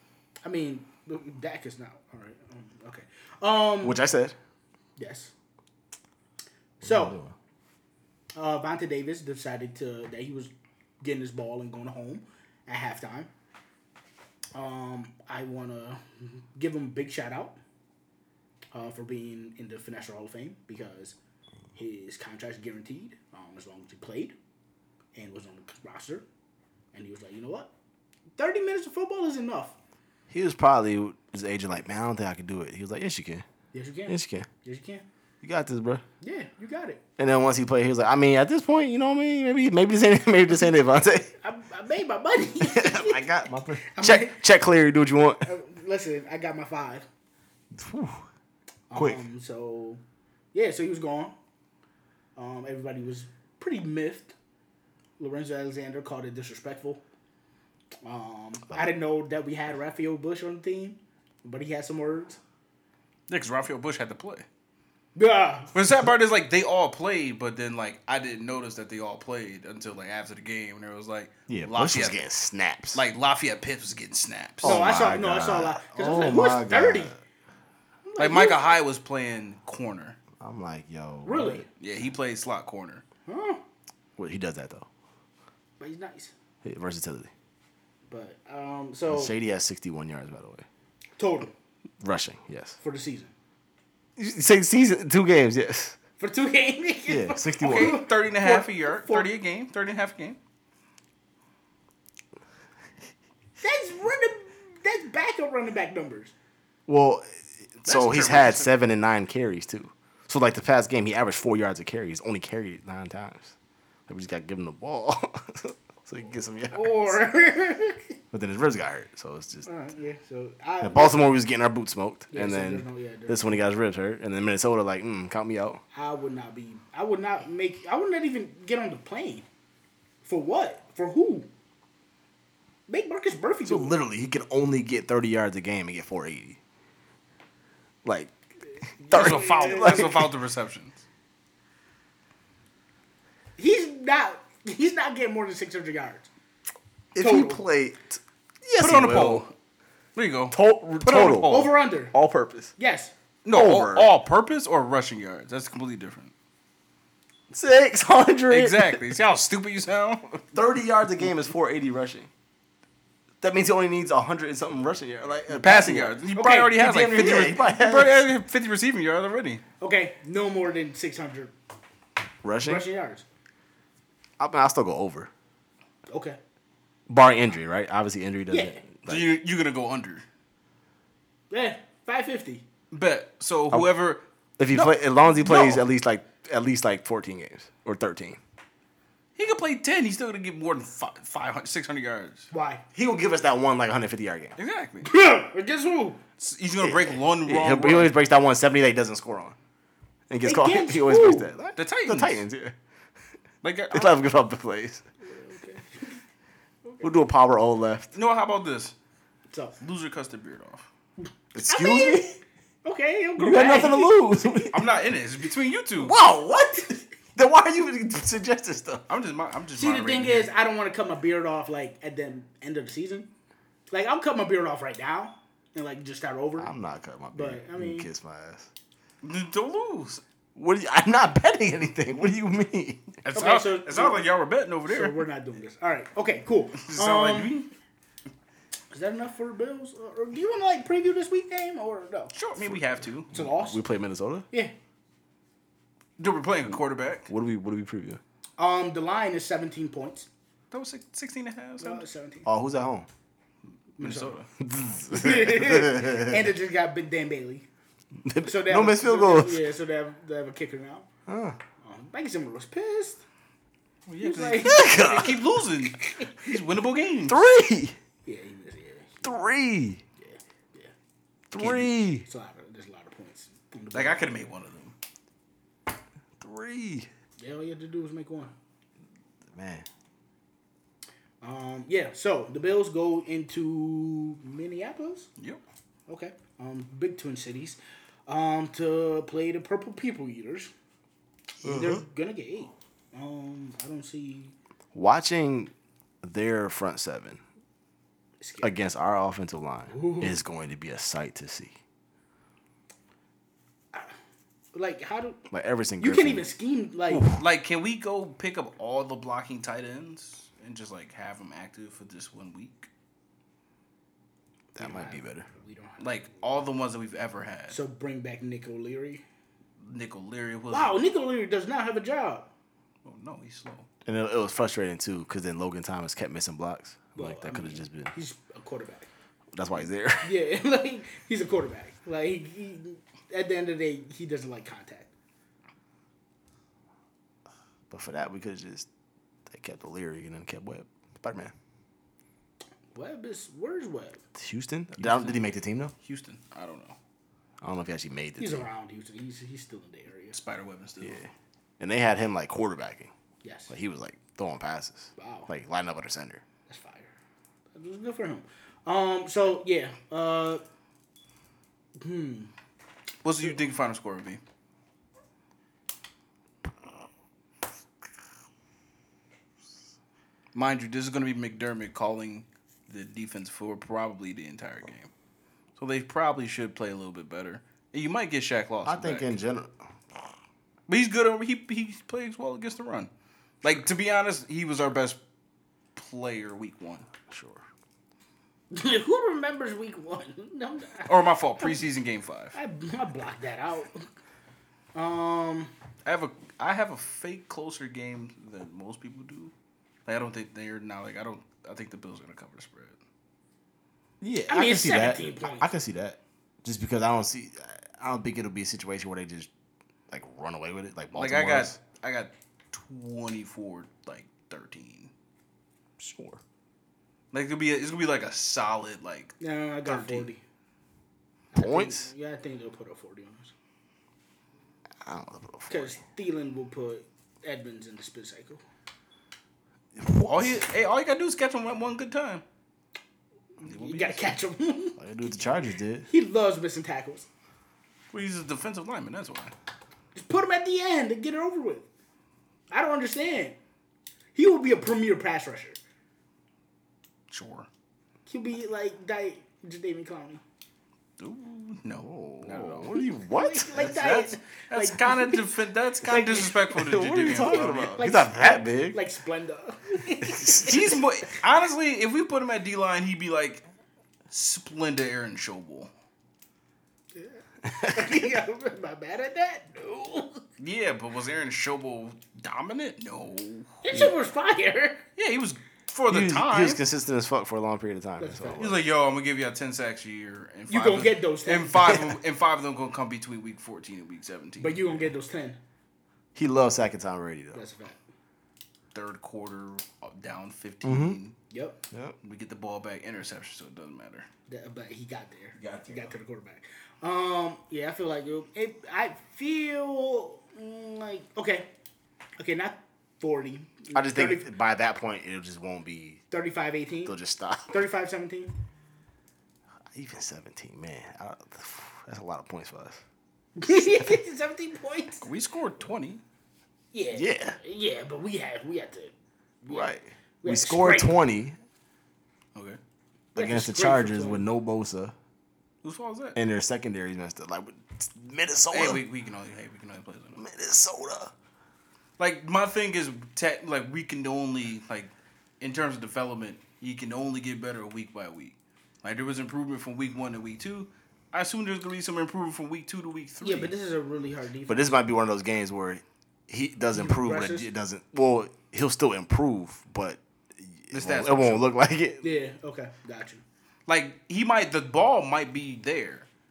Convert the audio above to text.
I mean, Dak is not. All right. Um, okay. Um. Which I said. Yes. So, uh, Vontae Davis decided to that he was getting his ball and going home at halftime. Um, I want to give him a big shout out uh, for being in the Finesse Hall of Fame because his contract's guaranteed um, as long as he played and was on the roster. And he was like, you know what? 30 minutes of football is enough. he was probably his agent. Like, man, I don't think I can do it. He was like, yes, you can. Yes, you can. Yes, you can. Yes, you can. You got this, bro. Yeah, you got it. And then once he played, he was like, I mean, at this point, you know what I mean? Maybe maybe this ain't maybe this ain't it, Vontae. I, I made my money. I got my I'm check ready. check clear. Do what you want. Listen, I got my five. Whew. Quick. Um, so, yeah, so he was gone. Um, everybody was pretty miffed. Lorenzo Alexander called it disrespectful. Um, I didn't know that we had Raphael Bush on the team, but he had some words. Yeah, 'cause Raphael Bush had to play. Yeah, But the sad part is like they all played, but then like I didn't notice that they all played until like after the game, and it was like yeah, Bush was Lafayette, getting snaps. like Lafayette Pitts was getting snaps. no, I Oh my saw no, I saw a God. lot because I Oh was like, who my is God. thirty? like Micah High was playing corner. I'm like, yo, Really? Yeah, he played slot corner. Huh? Well, he does that though. But he's nice. Hey, Versatility. But um, so Shady has 61 yards, by the way. total Rushing, yes. for the season Say season two games, yes. for two games. Yeah, 61. Okay, 30 and a half a year, Four- 30 a game, 30 and a half a game. That's running. That's backup running back numbers. Well, so a he's trip, had that's a trip. seven and nine carries too. So like the past game, he averaged four yards a carry. He's only carried it nine times. Like we just got to give him the ball so he can get some yards. Or But then his ribs got hurt, so it's uh, just. Alright, yeah. So I In Baltimore, we was getting our boot smoked, Yeah, and so then there's no- yeah, there's- this one he got his ribs hurt, and then Minnesota like, mm, count me out. I would not be. I would not make. I would not even get on the plane. For what? For who? Make Marcus Murphy So do it. literally, he can only get thirty yards a game and get four eighty. Like thirty. That's a foul. Like, That's a foul to receptions. He's not. He's not getting more than six hundred yards. if he total. played, yes, Put it he on a will. poll. There you go. To- it on a total. poll. Over under. All purpose. Yes. No, all, over. all purpose or rushing yards. That's completely different. Six hundred. Exactly. See how stupid you sound? 30 yards a game is 480 rushing. That means he only needs 100 and something rushing yards. Like, uh, Passing yards. You probably Okay, already has he like damn near 50, did. re- He you probably probably has- already had 50 receiving yards already. Okay. No more than six hundred Rushing? rushing yards. I mean, I'll still go over. Okay. Barring injury, right? Obviously, injury doesn't. Yeah. So Like, you, you're going to go under. Yeah. Five fifty. Bet. So whoever. if he play, as long as he plays No. at least like at least like 14 games or 13, He could play 10. He's still going to get more than fi- 500, 600 yards. Why? he will give us that one like 150 yard game. Exactly. Guess who? He's going to break one Yeah, wrong he'll- he always run. breaks that 170 that he doesn't score on. And gets called. Against He always who? breaks that. The The Titans. Titans, yeah. Like, They I, love give up the plays. We'll do a power O left. no, how about this? So. Lose your custard beard off. Excuse mean, me? Okay. he'll go You got back. nothing to lose. I'm not in it. It's between you two. Whoa, what? then why are you suggesting stuff? I'm just, mi- I'm just. See, the moderating thing here. is, I don't want to cut my beard off like at the end of the season. Like I'll cut my beard off right now and like just start over. I'm not cutting my But, beard. I mean- you kiss my ass. don't lose. What? Do you, I'm not betting anything. What do you mean? It Okay, sounds, so- it sounds like y'all were betting over there. so we're not doing this. All right. Okay. Cool. It sounds Um, like me. Is that enough for Bills? Or, or do you want to like preview this week game or no? Sure. I mean, we have to. It's a loss. We play Minnesota. yeah. Dude, we're playing a quarterback. What do we What do we preview? Um, the line is 17 points. That was six- 16 and a half. Uh, something? 17. Oh, who's at home? Minnesota. and they just got Big Dan Bailey. So they no have a- missed field so they- goals. Yeah, so they have, they have a kicker now. Huh. Um, Mike Zimmer was pissed. Well, He yeah, was 'cause they- like, they keep losing. These winnable games. Three, yeah, he was, yeah, three, yeah. three, It's a lot of, there's a lot of points. on the Like board. I could have made one of them. three. yeah, all you had to do was make one. Man, Um, yeah, so the Bills go into Minneapolis. Yep. Okay. Um, big Twin Cities. Um, to play the Purple People Eaters. And They're gonna get eight. Um, I don't see. watching their front seven against our offensive line is going to be a sight to see. Like, how do Like every single you can't even scheme like Like, can we go pick up all the blocking tight ends and just like have them active for this one week? that might be better. we don't. Have Like all the ones that we've ever had. So bring back Nick O'Leary. Nick O'Leary was. Wow, Nick O'Leary does not have a job. Oh, no, he's slow. And it, it was frustrating too, because then Logan Thomas kept missing blocks. like I that could have mean, just been. He's a quarterback. That's why he's there. Yeah, like he's a quarterback. Like he, at the end of the day, he doesn't like contact. but for that, we could have just they kept O'Leary and then kept Webb. Spider Man. Webb is where's Webb? Houston? Did, I- did he make the team though? Houston. I don't know. I don't know if he actually made the He's team. around Houston. He's he's still in the area. Spider web and stuff. Yeah. And they had him like quarterbacking. Yes, Like he was like throwing passes. Wow. Like lining up under center. that's fire. That was good for him. Um. So yeah. Uh. What's your think final score would be? Mind you, this is going to be McDermott calling the defense for probably the entire game. So they probably should play a little bit better. And you might get Shaq Lawson. I think back. in general But he's good over he he plays well against the run. Like to be honest, he was our best player week 1. sure. Who remembers week one? I'm, Or my fault, preseason game 5. I, I blocked that out. Um, I have a I have a fake closer game than most people do. Like I don't think they're not like I don't I think the Bills are gonna cover the spread. Yeah, I I, mean, can it's see that. 17 I, points. I can see that. Just because I don't see I don't think it'll be a situation where they just like run away with it. Like Like Baltimore I got was. I got twenty four like thirteen. sure. Like it'll be a, it's gonna be like a solid like No, uh, I got 13. forty Points? Yeah, I think they'll put up forty on us I don't know. about forty. because Thielen will put Edmonds in the spin cycle. all you hey, all you gotta do is catch them one, one good time. You gotta catch him. Like I do what the Chargers did. he loves missing tackles. Well, he's a defensive lineman, that's why. Just put him at the end and get it over with. I don't understand. He will be a premier pass rusher. Sure. He'll be like Di- Jadavion Clowney. Ooh, no, not at all. What are you what? Like That's Di- that's like, kind of defen- that's kind Like- of disrespectful to what are you Jadavion talking Clowney. about? Like- He's not that big. like Splenda. He's more, honestly, if we put him at D line, he'd be like Splenda Aaron Schobel. Am I bad at that? No. Yeah, but was Aaron Schobel dominant? No. That shit was fire. Yeah, he was for the he, was, he time. was consistent as fuck for a long period of time. That's all. fact. He was like, "Yo, I'm gonna give you a ten sacks a year, and You five gonna of- get those and 10. five, of- and five of them gonna come between week 14 and week 17, But you gonna get those ten. He loves second time already though. That's a fact. third quarter up, down 15. Mm-hmm. Yep. Yep. We get the ball back, interception, so it doesn't matter. That- but he got there. Got He there. got to the quarterback. Um. Yeah, I feel like it. it I feel mm, like okay, okay, not forty. I just 30 think by that point it just won't be. 35 18 They'll just stop. 35 17 Even seventeen, man, I, that's a lot of points for us. 17 points We scored 20. yeah Yeah. yeah but we had we had to Right. We We, had to scored scrape. twenty Okay, to against the scrape for Chargers 20. with no Bosa whose fault is that? and their secondaries messed up. Like with Minnesota, hey, we, we can only hey we can only play. Like Minnesota. like my thing is tech, like we can only like in terms of development you can only get better week by week Like there was improvement from week one to week two. I assume there's gonna be some improvement from week two to week three. Yeah, but this is a really hard defense. But this might be one of those games where he does improve, but progresses? it doesn't. Well, he'll still improve, but The it stats won't, it won't won't look like it. yeah, okay, got you. like he might the ball might be there,